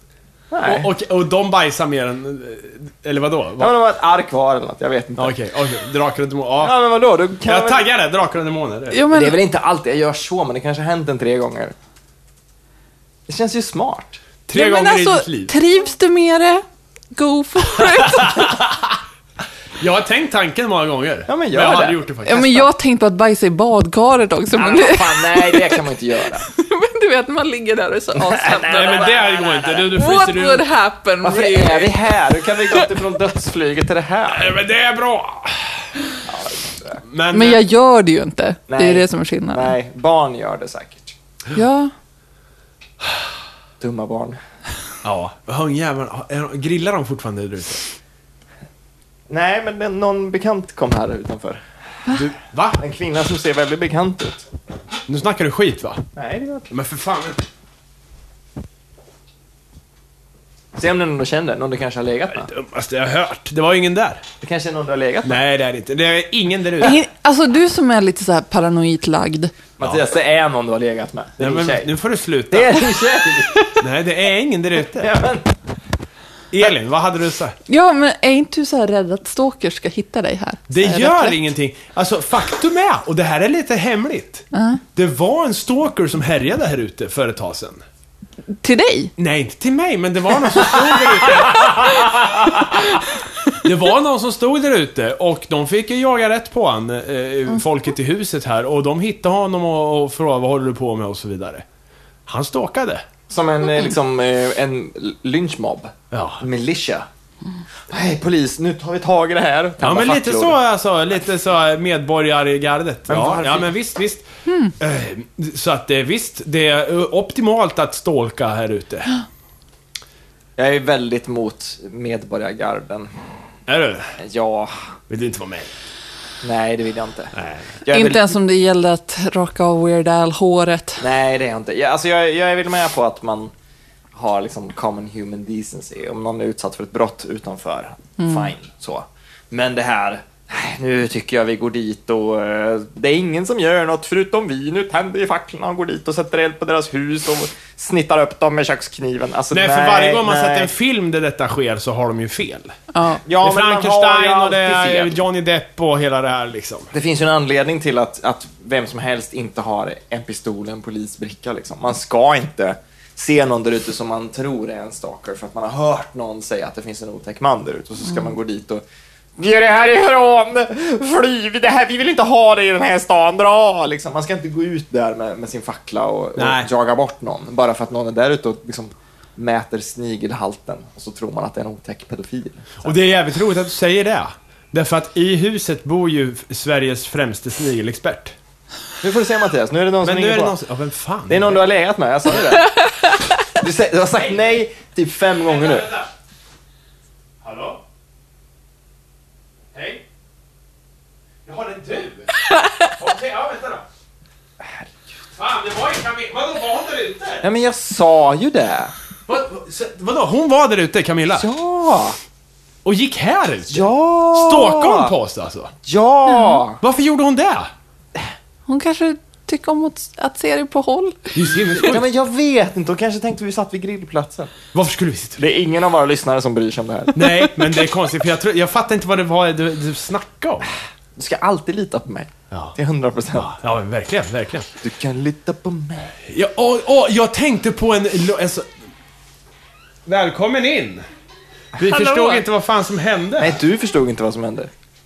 Nej. Och, och, och de bajsar mer än... Eller vadå? Va? Ja, men de har ett ark kvar eller något, jag vet inte. Ja, Okej, okej. Drakar och demoner. Ja. Ja, men vadå? Du kan Jag väl... taggar det. Drakar och demoner. det är det. Jo, Men Det är väl men, inte alltid jag gör så, men det kanske har hänt en tre gånger. Det känns ju smart. Tre ja, men gånger i ditt alltså, liv. trivs du med det? Go for it. Jag har tänkt tanken många gånger. Ja, men gör jag det. hade gjort det faktiskt. Ja, men jag tänkte på att bajsa i badkaret också. Men, Nej, men fan, nej, det kan man inte göra. men du vet, man ligger där och är så avslappnad. Nej, men det går inte. Du, du What fryser would ur. happen? Varför är vi här? Hur kan vi gått ifrån dödsflyget till det här? Nej, men det är bra. Men, Men jag gör det ju inte. Det Nej. är det som är skillnaden. Nej, barn gör det säkert. Ja. Dumma barn. Ja. Hungjäveln. är de- Grillar de fortfarande där ute? Nej, men det- någon bekant kom här utanför. Du, va? En kvinna som ser väldigt bekant ut. Nu snackar du skit va? Nej, det gör jag inte. Men för fan. Se om det är någon du känner, någon du kanske har legat Det är det med. dummaste jag har hört. Det var ju ingen där. Det kanske är någon du har legat med. Nej, det är det inte. Det är ingen där ute. Ingen, alltså du som är lite så här paranoid lagd. Mattias, det är någon du har legat med. Det är Nej, din men tjej. nu får du sluta. Det är din tjej! Nej, det är ingen där ute. Ja, men, Elin, vad hade du sagt? Ja, men är inte du så här rädd att stalkers ska hitta dig här? Det Så här gör rätt lätt. ingenting. Alltså, faktum är, och det här är lite hemligt. Det var en stalker som härjade här ute för ett tag sedan. Till dig? Nej, inte till mig, men det var någon som stod där ute. Det var någon som stod där ute och de fick ju jaga rätt på han, eh, folket i huset här. Och de hittade honom och, och frågade vad håller du på med och så vidare. Han stalkade. som en, eh, liksom, eh, en lynchmobb. Ja. Militia. Nej, polis, nu tar vi tag i det här. Ja, Tända men lite facklor. så, alltså, lite så medborgare i gardet. Men ja, varför- ja, men visst, visst. Eh, Så att eh, visst, det är eh, optimalt att stalka här ute. Jag är väldigt mot medborgargarden. Är du? Ja, Vill du inte vara med? nej det vill jag inte. Nej. Jag är inte väl- ens om det gällde att raka av Weird Al-håret. Nej, det är jag inte. Jag, alltså, jag, jag är väl med på att man har liksom common human decency. Om någon är utsatt för ett brott utanför, fine. Så. Men det här, nej, nu tycker jag vi går dit och eh, det är ingen som gör något förutom vi. Nu tänder vi facklorna och går dit och sätter eld på deras hus och snittar upp dem med kökskniven. Alltså, Nej, för varje gång man nej. sätter en film där detta sker så har de ju fel. Ja. Ja, det är men man har ju Frankenstein och det alltid är fel. Johnny Depp och hela det här liksom. Det finns ju en anledning till att, att vem som helst inte har en pistol, en polisbricka. Liksom. Man ska inte se någon där ute som man tror är en stalker för att man har hört någon säga att det finns en otäck man där ute och så Mm. ska man gå dit och Ge det härifrån! Fly! Vi- Det här, vi vill inte ha det i den här stan! Dra! Liksom. Man ska inte gå ut där med, med sin fackla och, och Nej. jaga bort någon bara för att någon är där ute och liksom mäter snigelhalten och så tror man att det är en otäck pedofil. Och det är jävligt roligt att du säger det. Därför att i huset bor ju f- Sveriges främste snigelexpert. Nu får du se Mattias, nu är det någon Men som nu ringer är det på. någon som... Ja, vem fan? Det är någon du har legat med, jag sa ju det. Du, sä- du har sagt nej typ fem gånger nu. Hallå? Hej? Jaha, det är du? Okej, ja vänta då. Fan, det var ju Camilla. Vadå, var hon där ute? Ja, men jag sa ju det. Vadå, hon var där ute, Camilla? Ja! Och gick här ut? Ja! Stalkade hon på Mm. oss alltså? Ja! Varför gjorde hon det? Hon kanske tycker om att, att se dig på håll. Det är så himla Ja, sjukt. men jag vet inte. Hon kanske tänkte vi satt vid grillplatsen. Varför skulle vi sitta Det är ingen av våra lyssnare som bryr sig om det här. Nej, men det är konstigt för jag, tror, jag fattar inte vad det var du, du snackade om. Du ska alltid lita på mig. Ja. Till 100 procent. Ja, men verkligen, verkligen. Du kan lita på mig. Ja, åh, åh, jag tänkte på en... lo- en så... Välkommen in! Vi förstod inte vad fan som hände. Nej, du förstod inte vad som hände.